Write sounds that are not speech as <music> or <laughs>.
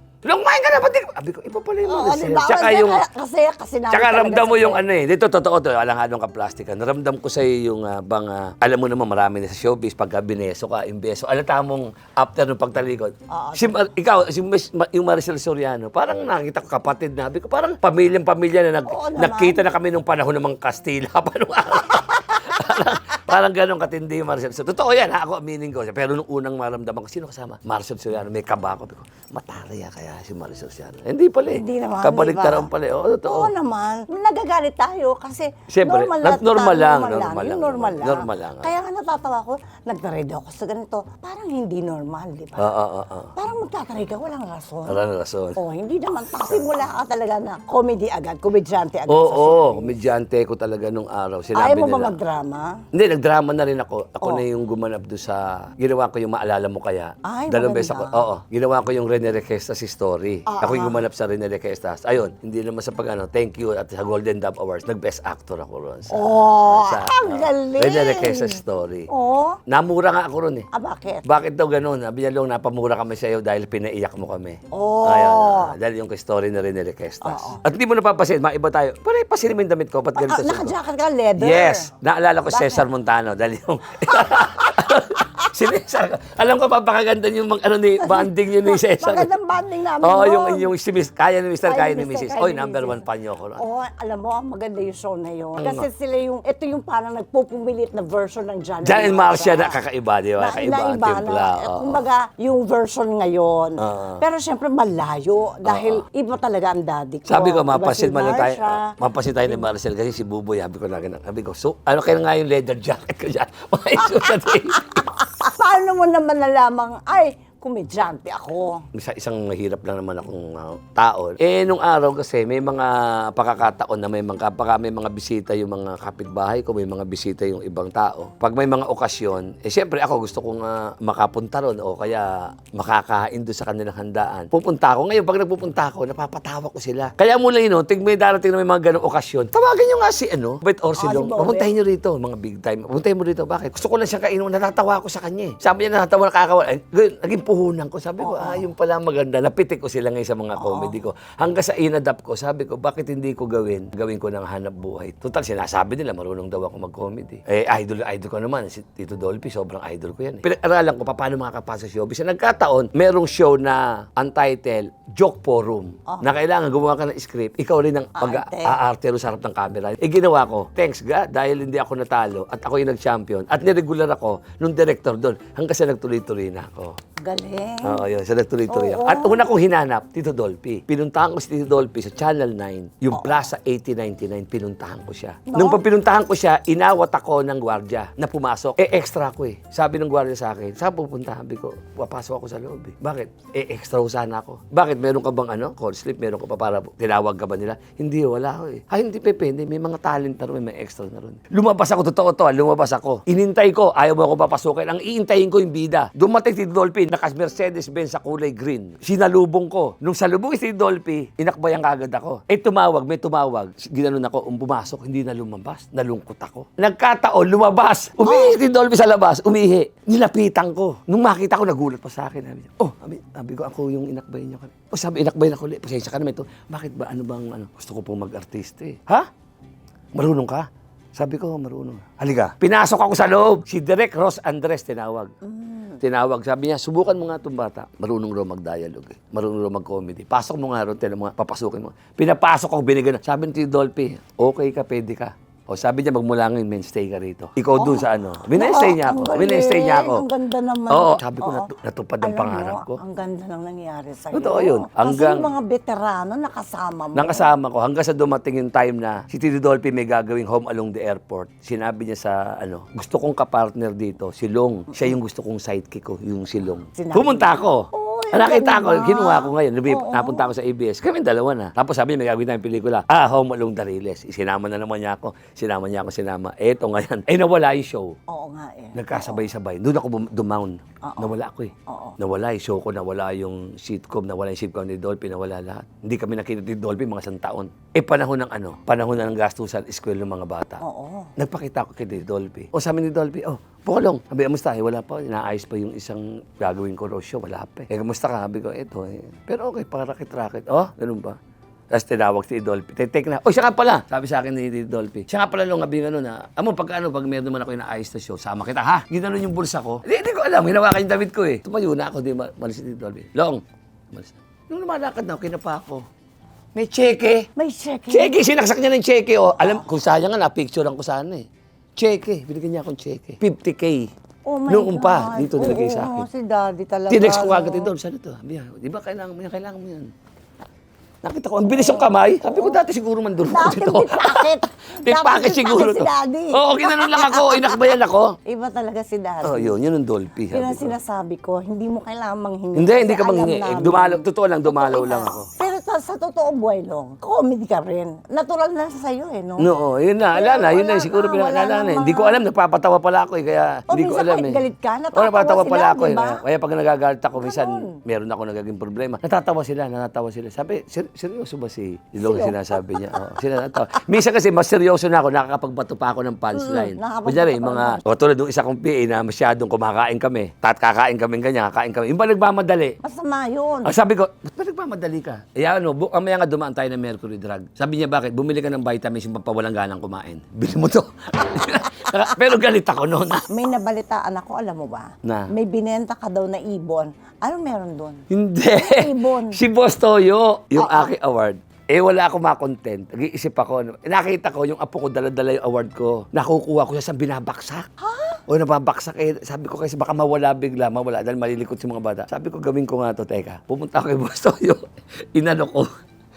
Silong, kumain ka na, pati Sabi ko, iba pala yung Oo, di ba? Tsaka yung, Kasi, kasi namin Tsaka talaga ramdam mo sa- yung ano eh. Dito, totoo to. Alang anong ka-plastic. Naramdam ko sa'yo yung ah, bang, ah, alam mo naman marami na sa showbiz, pagka bineso ka, imbeso. Alata mong after ng pagtalikod. Oo. si, Mar- ikaw, si Miss- Ma- yung Maricel Soriano, parang nakita ko kapatid na. Sabi ko, parang pamilyang-pamilya na nag, Oo naman. nakita na kami nung panahon ng mga Kastila. nung <laughs> parang, parang ganun katindi yung Maricel Soriano. Totoo yan, ha? ako aminin ko. Pero nung unang maramdaman ko, sino kasama? Maricel Soriano, may kaba ako. Mataraya kaya si Maricel Soriano. Hindi pala eh. Hindi naman, Kabaliktaran di ba? pala eh. Oo, totoo. Oo naman. Nagagalit tayo kasi Siyempre, normal, nat- normal lang, normal Yung lang, normal lang. normal lang. Kaya nga natatawa ko, nagtarid ako sa ganito. Parang hindi normal, di ba? Oo, oo, oo. Parang magtatarid ka, walang rason. Wala na rason. Oh, hindi naman. Kasi mula ka talaga na comedy agad, komedyante agad Oo, oo, komedyante ko talaga nung araw. Sinabi Ayaw mo ba magdrama? Hindi, nagdrama na rin ako. Ako Oh. na yung gumanap doon sa... Ginawa ko yung maalala mo kaya. Ay, Dalawang beses ako. maganda. Oo. Ginawa ko yung Rene Requestas story. Ah, ako yung ah. gumanap sa Rene Requestas. Ayun, hindi naman sa pag ano, thank you at sa Golden Dove Awards, nag-best actor ako ron. Sa, Oh, sa, ang ah, galing! Rene Requestas story. Oo. Namura nga ako ron eh. Ah, bakit? Bakit daw ganun? Sabi niya, Long, napamura kami sa iyo dahil pinaiyak mo kami. Oh. Ayun, ah, dahil yung story na rin ni Requestas. At hindi mo napapasin, maiba tayo. Pare, pasin mo yung damit ko, ba't ganito Ah, ko? naka-jacket ka, leather. Yes. Naalala ko Bakit? Cesar Montano dahil yung... <laughs> si Cesar, alam ko papakaganda yung mag, ano ni, banding yun ni Cesar. Magandang banding namin Oo, nun. yung, yung si Miss, kaya ni Mr. Kaya, ni Mr. Mrs. Oy, number one pa niyo ron. Oo, alam mo, maganda yung show na yun. Kasi sila yung, ito yung parang nagpupumilit na version ng John, John and Marcia na kakaiba, di ba? Kakaiba ang timpla. kumbaga, yung version ngayon. Oo. Pero syempre malayo dahil iba talaga ang daddy ko. Sabi ko, mapasin si man tayo. Ah, mapasin tayo ni Marcel kasi si Buboy, sabi ko na ganun. Sabi ko, so, ano kaya nga yung leather jacket ko dyan? <laughs> Mga isuot sa <laughs> tape. Paano mo naman nalamang, ay, komedyante ako. isa isang mahirap lang naman akong uh, tao. Eh, nung araw kasi, may mga pakakataon na may mga, baka may mga bisita yung mga kapitbahay ko, may mga bisita yung ibang tao. Pag may mga okasyon, eh, siyempre ako gusto kong uh, makapunta ron o kaya makakain doon sa kanilang handaan. Pupunta ako. Ngayon, pag nagpupunta ako, napapatawa ko sila. Kaya mula yun, tig may darating na may mga ganong okasyon, tawagan nyo nga si, ano, Bet or si Ah, si Long. Papuntahin nyo rito, mga big time. Puntahin mo rito. Bakit? Gusto ko lang siyang kainin. Natatawa ako sa kanya eh. Sabi niya, natatawa, nakakawa. Ay, ganun, naging puhunan ko. Sabi ko, ah, yung pala maganda. Napitik ko sila ngayon sa mga comedy ko. Hanggang sa inadapt ko, sabi ko, bakit hindi ko gawin? Gawin ko ng hanap buhay. Total, sinasabi nila, marunong daw ako mag-comedy. Eh, idol, idol ko naman. Si Tito Dolphy, sobrang idol ko yan. Eh. Pinag-aralan ko pa paano makakapasa sa showbiz. Sa nagkataon, merong show na untitled Joke Forum. Na kailangan gumawa ka ng script. Ikaw rin ang Arte. aarte sa harap ng camera. Eh, ginawa ko. Thanks God, dahil hindi ako natalo at ako yung nag-champion. At niregular ako nung director doon. Hanggang sa nagtuloy-tuloy na ako. Galing. Oo, yun. Sa nagtuloy-tuloy ako. Oo. At una kong hinanap, Tito Dolphy. Pinuntahan ko si Tito Dolphy sa Channel 9, yung Plaza 8099, pinuntahan ko siya. No? Nung pagpinuntahan ko siya, inawat ako ng gwardya na pumasok. Eh, extra ko eh. Sabi ng gwardya sa akin, saan pupunta? Sabi ko, papasok ako sa loob eh. Bakit? Eh, extra ko sana ako. Bakit? Meron ka bang ano, call slip? Meron ka pa para tinawag ka ba nila? Hindi, wala ako eh. Ay, hindi pepe, hindi. May mga talent na ron, may extra na ron. Lumabas ako, totoo to, ah, lumabas ako. Inintay ko, ayaw mo ako papasukin. Ang iintayin ko yung bida. Dumating si Dolphy, nakas Mercedes-Benz sa kulay green. Sinalubong ko. Nung salubong si Dolphy, inakbayan kagad ako. Eh, tumawag, may tumawag. Ginanon ako, um, pumasok, hindi na lumabas. Nalungkot ako. Nagkataon, lumabas. Umihi si Dolphy sa labas, umihi. Nilapitan ko. Nung makita ko, nagulat pa sa akin. Sabi oh, sabi, sabi ko, ako yung inakbayan niyo. Oh, sabi, inakbayan ako ulit. Pasensya ka naman ito. Bakit ba, ano bang, ano, gusto ko pong mag-artista eh. Ha? Marunong ka? Sabi ko, marunong. Halika. Pinasok ako sa loob. Si Direk Ross Andres tinawag. Tinawag. Sabi niya, subukan mo nga itong bata. Marunong raw mag-dialogue eh. Marunong raw mag-comedy. Pasok mo nga ron, tinan mo papasukin mo. Pinapasok ako, binigyan. Sabi ni Dolphy, okay ka, pwede ka. O sabi niya, magmula ngayon, men, stay ka rito. Ikaw dun sa ano. Binestay niya ako. Oh. Binestay niya ako. Ang ganda naman. Oo. Sabi ko, Oo. natu- natupad ang Alam pangarap mo, ko. Ang ganda nang nangyari sa'yo. Totoo yun. Kasi Hanggang- yung mga veterano nakasama mo. Nang kasama ko, hanggang sa dumating yung time na si Tito Dolphy may gagawing home along the airport, sinabi niya sa, ano, gusto kong kapartner dito, si Long. Siya yung gusto kong sidekick ko, yung si Long. Sinabi Pumunta ako. Ah, Nakita ko, kinuha ko ngayon. Lumip, Oo. napunta ako sa ABS. Kami dalawa na. Tapos sabi niya, may gagawin tayong pelikula. Ah, Home Along the Riles. Sinama na naman niya ako. Sinama niya ako, sinama. Eto ngayon. Eh, nawala yung show. Oo nga eh. Nagkasabay-sabay. Doon ako bum- dumown. Oo. Nawala ako eh. Oo. Nawala yung show ko, nawala yung sitcom, nawala yung sitcom ni Dolphy, nawala lahat. Hindi kami nakita ni Dolphy mga isang taon. Eh panahon ng ano, panahon na ng gastusan, eskwela ng mga bata. Oo. Nagpakita ko kay Dolphy. O sabi ni Dolphy, oh, Pokolong, sabi, kamusta? Eh, wala pa. Inaayos pa yung isang gagawin ko show. Wala pa eh. Eh, kamusta ka? Sabi ko, eto eh. Pero okay, parakit-rakit. Oh, ganun ba? Tapos tinawag si Dolphy. Take na. Oh, siya nga pala. Sabi sa akin ni Dolphy. Siya nga pala nung gabi ano na, amo pag ano, pag meron naman ako inaayos na show, sama kita ha. Ginanon yung bulsa ko. Hindi, hindi ko alam. Hinawakan yung damit ko eh. Tumayo na ako. Di, ma- malis si Dolphy. Long. Malis. Nung lumalakad na ako, kinapa ako. May cheque. May check. Cheque, sinaksak niya ng cheque. Oh. Alam, kung sayang nga, na-picturean ko sana eh. Cheque, binigyan niya akong cheque. 50K. Oh my Noong pa, God. dito nilagay sa Oo, akin. si daddy talaga. Tinext ko no? agad ito, saan ito? Di ba kailangan mo yan, kailangan mo yan. Nakita ko, ang bilis yung kamay. Sabi ko, dati siguro manduro ko Dati dito. pickpocket. Pickpocket Dati siguro pickpocket si to. daddy. Oo, ginanon lang ako, inakbayan ako. <laughs> Iba talaga si daddy. Oh, yun, yun ang Dolphy. Yun ang Sabi ko. sinasabi ko, hindi mo kailangan manghingi. Hindi, hindi Kasi ka manghingi. alam Eh, namin. dumalaw, totoo lang, dumalaw lang ako. Pero sa, sa totoo buhay long, comedy ka rin. Natural na sa sa'yo eh, no? No, yun na, ala na, yun na, siguro na, pinakilala wala na. Hindi ko alam, nagpapatawa pala ako eh, kaya O, hindi ko minsan alam kahit eh. galit ka, natatawa Oo, napatawa sila, pala ako eh. diba? Kaya pag nagagalit ako, minsan meron ako nagaging problema. Natatawa sila, natatawa sila. Sabi, ser- seryoso ba si Ilong Sino? sinasabi niya? Oo, sila natatawa. Minsan kasi mas seryoso na ako, nakakapagbato pa ako ng punchline. Mm, nakakapagbato Kunyari, mga, o tulad ng isa kong PA na masyadong kumakain kami. Tat kakain kami ganyan, kakain kami. Yung ba nagmamadali? Masama yun. Ang sabi ko, ba't ba nagmamadali ka? Eh ano, bu- mamaya nga dumaan tayo ng mercury drug. Sabi niya, bakit? Bumili ka ng vitamins yung pampawalang ganang kumain. <laughs> Bili mo to. <laughs> Pero galit ako noon. May nabalitaan ako, alam mo ba? Na? May binenta ka daw na ibon. Ano meron doon? Hindi. Ibon. <laughs> Si Boss Toyo, yung Oo. aking award. Eh, wala ako makontent. Nag-iisip ako. Nakita ko, yung apo ko, dala-dala yung award ko. Nakukuha ko siya sa binabaksak. Ha? O nababaksak eh. Sabi ko kasi baka mawala bigla, mawala. Dahil malilikot si mga bata. Sabi ko, gawin ko nga to. Teka, pumunta ako kay Boss Toyo. <laughs> Inano ko.